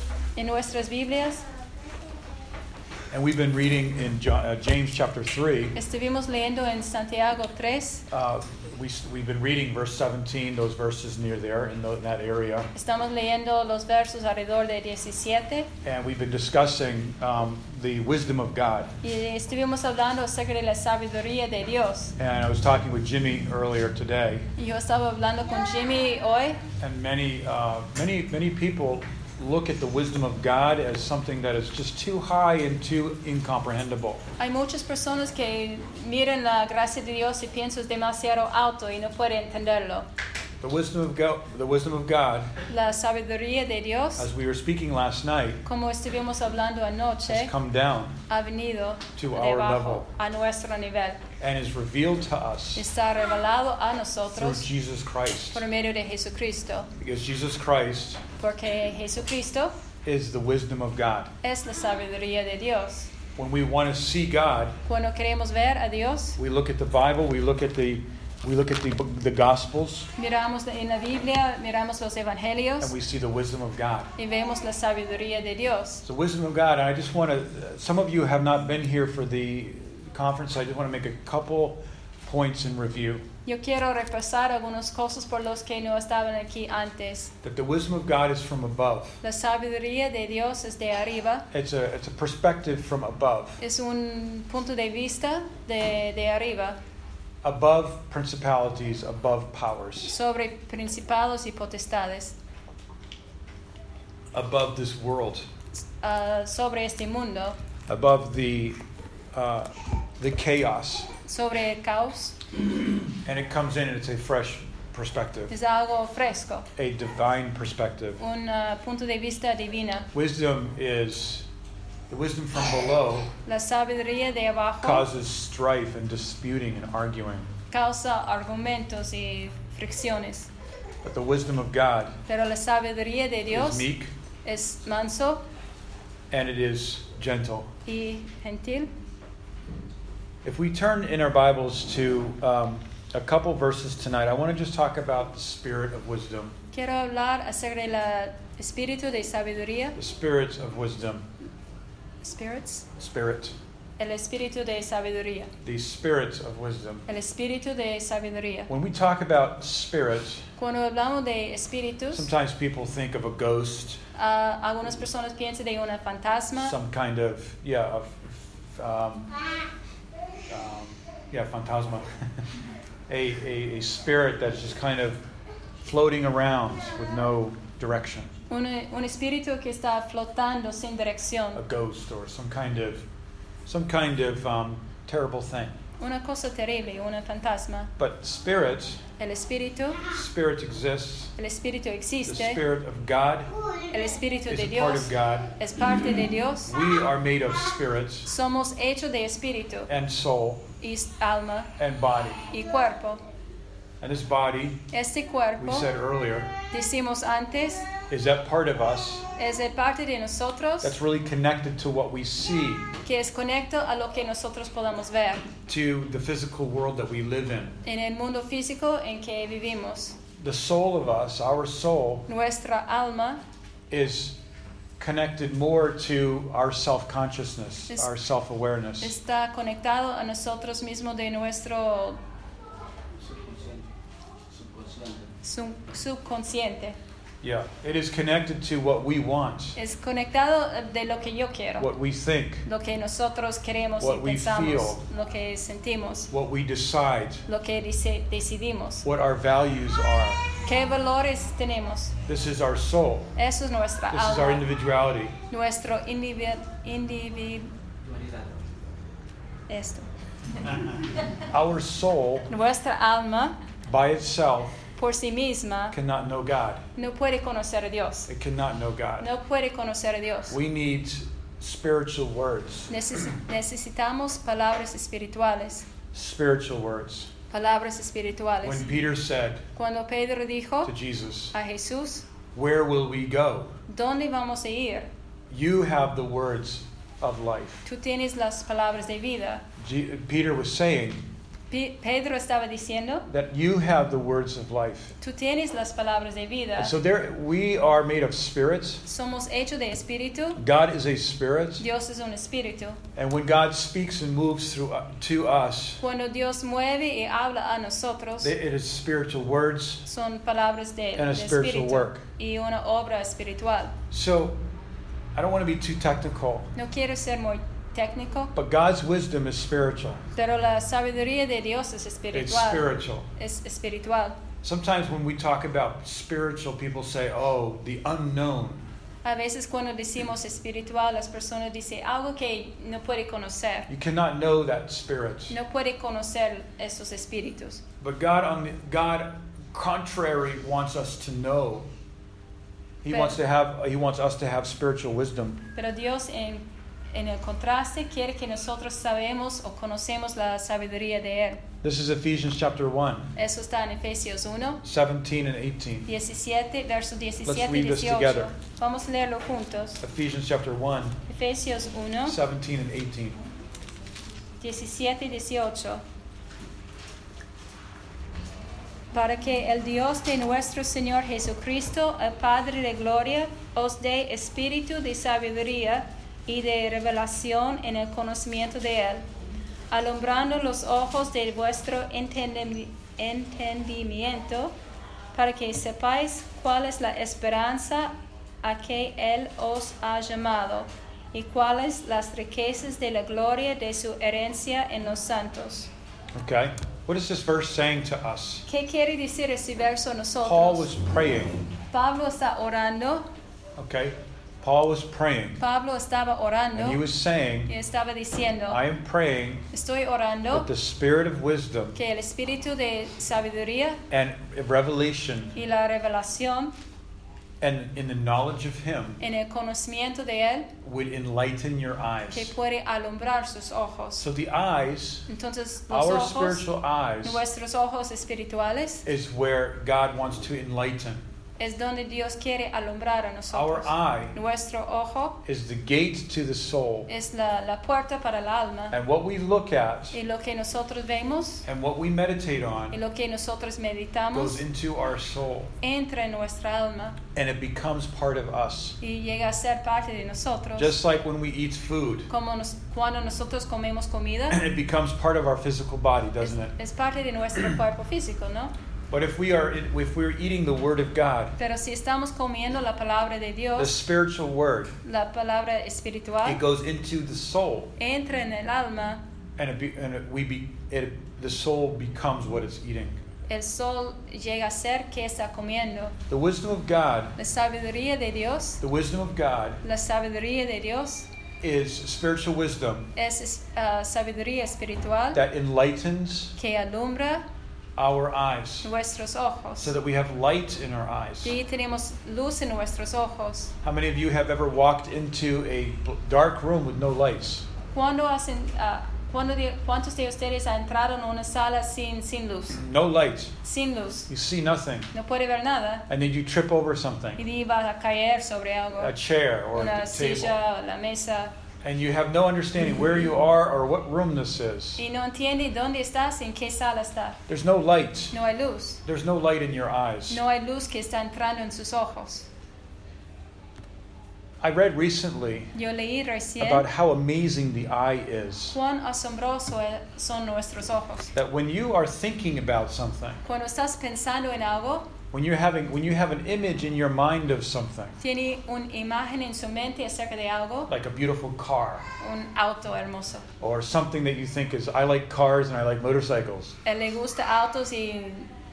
En nuestras Biblias And we've been reading in John, uh, James chapter 3. estuvimos leyendo en Santiago 3, Uh, we, we've been reading verse 17, those verses near there in, tho- in that area. estamos leyendo los versos alrededor de 17 And we've been discussing um, the wisdom of God. y estuvimos hablando acerca de la sabiduría de Dios. And I was talking with Jimmy earlier today. Y Yo estaba hablando con Jimmy hoy And many, uh, many, many people look at the wisdom of God as something that is just too high and too incomprehensible. Hay muchas personas que miran la gracia de Dios y piensan es demasiado alto y no pueden entenderlo. The wisdom of God, the wisdom of God, La sabiduría de Dios, as we were speaking last night, como estuvimos hablando anoche, has come down ha venido To our debajo a nuestro nivel. and is revealed to us Está revelado a through nosotros Jesus Christ. por medio de Jesucristo, Because Jesus Christ porque Jesucristo is the wisdom of God. es la sabiduría de Dios. When we want to see God, Cuando queremos ver a Dios, we look at the Bible, we look at the we look at the the gospels miramos en la Biblia, miramos los evangelios and we see the wisdom of God. y vemos la sabiduría de Dios. It's the wisdom of God. And I just want to some of you have not been here for the conference. I just want to make a couple points in review Yo quiero repasar algunas cosas por los que no estaban aquí antes. that the wisdom of God is from above. La sabiduría de Dios es de arriba. It's a it's a perspective from above. Es un punto de vista de, de arriba Above principalities, above powers, sobre principados y potestades, above this world. ah, sobre este mundo, above the uh, the chaos, sobre el caos. and it comes in and it's a fresh perspective, Es algo fresco, a divine perspective. un ah, punto de vista divina. Wisdom is the wisdom from below La sabiduría de abajo causes strife and disputing and arguing, causa argumentos y fricciones, but the wisdom of God pero la sabiduría de Dios is meek es manso and it is gentle. y gentil. If we turn in our Bibles to um, a couple verses tonight, I want to just talk about the spirit of wisdom, Quiero hablar acerca del espíritu de sabiduría, the spirit of wisdom, spirits, spirit, el espíritu de sabiduría, the spirit of wisdom. el espíritu de sabiduría. When we talk about spirit, Cuando hablamos de espíritus, sometimes people think of a ghost, ah, algunas personas piensan de una fantasma, some kind of yeah, of, um, um, yeah, phantasma, a, a a spirit that's just kind of floating around with no direction, un, un espíritu que está flotando sin a dirección, ghost or some kind of some kind of um, terrible thing. una cosa terrible, una fantasma. But spirit, El espíritu, spirit exists. el espíritu The existe, spirit of God el espíritu is de a part of Dios God. es parte de Dios. We are made of spirit Somos hechos de espíritu and soul y alma and body. y cuerpo. And this body, Este we cuerpo, said earlier, decimos antes, is that part of us es de parte de nosotros that's really connected to what we see, que es conecto a lo que nosotros podamos ver to the physical world that we live in. en el mundo físico en que vivimos. The soul of us, our soul, Nuestra alma is connected more to our self consciousness, Is- our self awareness, está conectado a nosotros mismos de nuestro Subconsciente. Subconsciente. sub- subconsciente. yeah, it is connected to what we want, Es conectado eh, de lo que yo quiero. what we think, lo que nosotros queremos What y we pensamos, feel. lo que sentimos, what we decide, lo que dice- decidimos, what our values are. qué valores tenemos. This is our soul, Eso es nuestra this is our alma, individuality. nuestro individuo, Dualidad. esto. Our soul Nuestra alma by itself por sí misma cannot know God. no puede conocer a Dios, It cannot know God. no puede conocer a Dios. We need spiritual words, Neces- necesitamos palabras espirituales, spiritual words. palabras espirituales. When Peter said Cuando Pedro dijo to Jesus, a Jesús, Where will we go? ¿dónde vamos a ir? You have the words of life. Tú tienes las palabras de vida. Je- Peter was saying, Pe- Pedro estaba diciendo, that you have the words of life. tú tienes las palabras de vida. And so there we are made of spirits. Somos hechos de espíritu, God is a spirit, Dios es un espíritu. and when God speaks and moves through uh, to us, Cuando Dios mueve y habla a nosotros, it it is spiritual words. son palabras de, And a de spiritual espíritu work. y una obra espiritual. So I don't want to be too technical, No quiero ser muy técnico, but God's wisdom is spiritual. pero la sabiduría de Dios es It's espiritual. spiritual. Es espiritual. Sometimes when we talk about spiritual, people say, "Oh, the unknown." A veces cuando decimos espiritual, las personas dicen algo que no puede conocer. You cannot know that spirit. No puede conocer esos espíritus. But God, on the, God, contrary, wants us to know. He But- wants to have. He wants us to have spiritual wisdom. Pero Dios en, en el contraste quiere que nosotros sabemos o conocemos la sabiduría de Él. This is Ephesians chapter 1, Eso está en Efesios 1, 17 and 18. 17, versos 17 y read this 18. together. Vamos a leerlo juntos. Ephesians chapter 1, Efesios 1, 17 and 18. 17 y 18. Para que el Dios de nuestro Señor Jesucristo, el Padre de Gloria, os dé espíritu de sabiduría y de revelación en el conocimiento de Él, alumbrando los ojos de vuestro entendi- entendimiento, para que sepáis cuál es la esperanza a que Él os ha llamado y cuáles las riquezas de la gloria de su herencia en los santos. Okay? What is this verse saying to us? ¿Qué quiere decir este verso a Paul nosotros? was praying. Pablo está orando, Okay? Paul was praying. Pablo estaba orando And he was y saying, estaba diciendo, I am praying estoy orando that the spirit of wisdom que el espíritu de sabiduría and revelation y la revelación and in the knowledge of him en el conocimiento de él would enlighten your que eyes. puede alumbrar sus ojos. So the eyes, Entonces los our ojos, spiritual eyes, nuestros ojos espirituales, is where God wants to enlighten. es donde Dios quiere alumbrar a Our nosotros. eye Nuestro ojo is the gate to the soul. es la, la puerta para el alma. And what we look at Y lo que nosotros vemos and what we meditate y on lo que nosotros goes meditamos into our soul entra en nuestra alma and it becomes part of us. y llega a ser parte de nosotros. Just like when we eat food, Como nos- cuando nosotros comemos comida, it becomes part of our physical body, es, doesn't it? es parte de nuestro cuerpo físico, ¿no? But if we are if we're eating the word of God, Pero si estamos comiendo la palabra de the Dios, spiritual word, la palabra it espiritual, goes into the soul entra en el alma, and it be, and it, we be it, the soul becomes what it's eating. el sol llega a ser que está comiendo. The wisdom of God, La sabiduría de Dios, the wisdom of God la sabiduría de Dios is spiritual wisdom es, es, ah, sabiduría espiritual. that enlightens que alumbra our eyes nuestros ojos. so that we have light in our eyes. y tenemos luz en nuestros ojos. How many of you have ever walked into a bl- dark room with no lights? ¿Cuándo hacen, ah, cuándo de- ¿Cuántos de ustedes han entrado en una sala sin, sin luz? No lights. Sin luz. You see nothing. No puede ver nada. And then you trip over Y something, di- vas a caer sobre algo. a chair or Una a table. silla, la mesa. And you have no understanding where you are or what room this is. Y no entiende dónde estás, en qué sala está. There's no light. No hay luz. There's no light in your eyes. No hay luz que está entrando en sus ojos. I read recently Yo leí recién about how amazing the eye is. cuán asombroso eh, son nuestros ojos. That when you are thinking about something, Cuando estás pensando en algo, when you're having when you have an image in your mind of something, tiene una imagen en su mente acerca de algo, like a beautiful car un auto hermoso. or something that you think is I like cars and I like motorcycles. Él le gusta autos y,